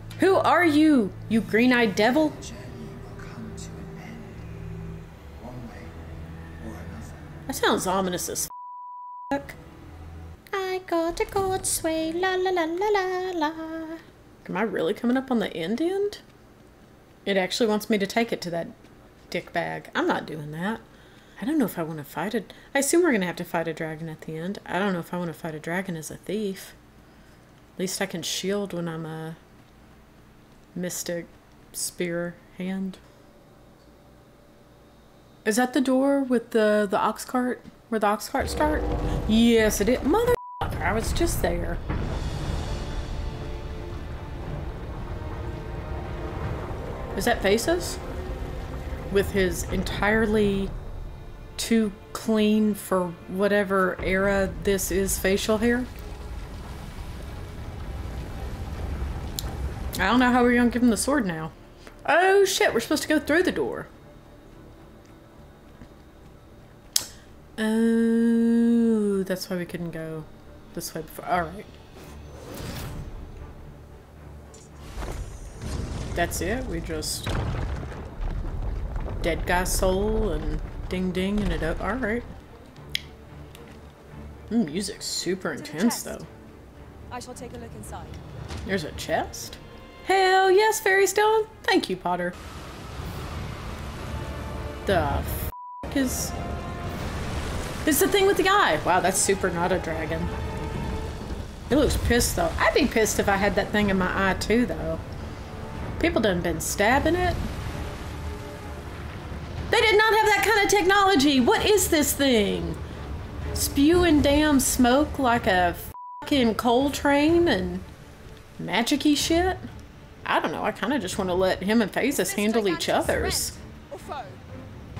Who are you, you green-eyed devil? The journey will come to an end. One way or another. That sounds ominous as fuck. I got a good sway, la la la la la la. Am I really coming up on the end end? It actually wants me to take it to that dick bag. I'm not doing that. I don't know if I want to fight a. I assume we're gonna have to fight a dragon at the end. I don't know if I want to fight a dragon as a thief. At least I can shield when I'm a mystic spear hand. Is that the door with the the ox cart? Where the ox cart start? Yes, it is. Mother, I was just there. Is that Faces? With his entirely too clean for whatever era this is facial hair? I don't know how we're gonna give him the sword now. Oh shit, we're supposed to go through the door. Oh, that's why we couldn't go this way before. Alright. That's it? We just... Dead guy soul and ding ding and it up. Alright. Mm, music's super intense though. I shall take a look inside. There's a chest? Hell yes, Ferrystone! Thank you, Potter. The f is. It's the thing with the eye! Wow, that's super not a dragon. It looks pissed though. I'd be pissed if I had that thing in my eye too, though. People done been stabbing it. They did not have that kind of technology! What is this thing? Spewing damn smoke like a fucking coal train and magic-y shit? I don't know, I kind of just want to let him and Phases handle each other's. friend Or foe?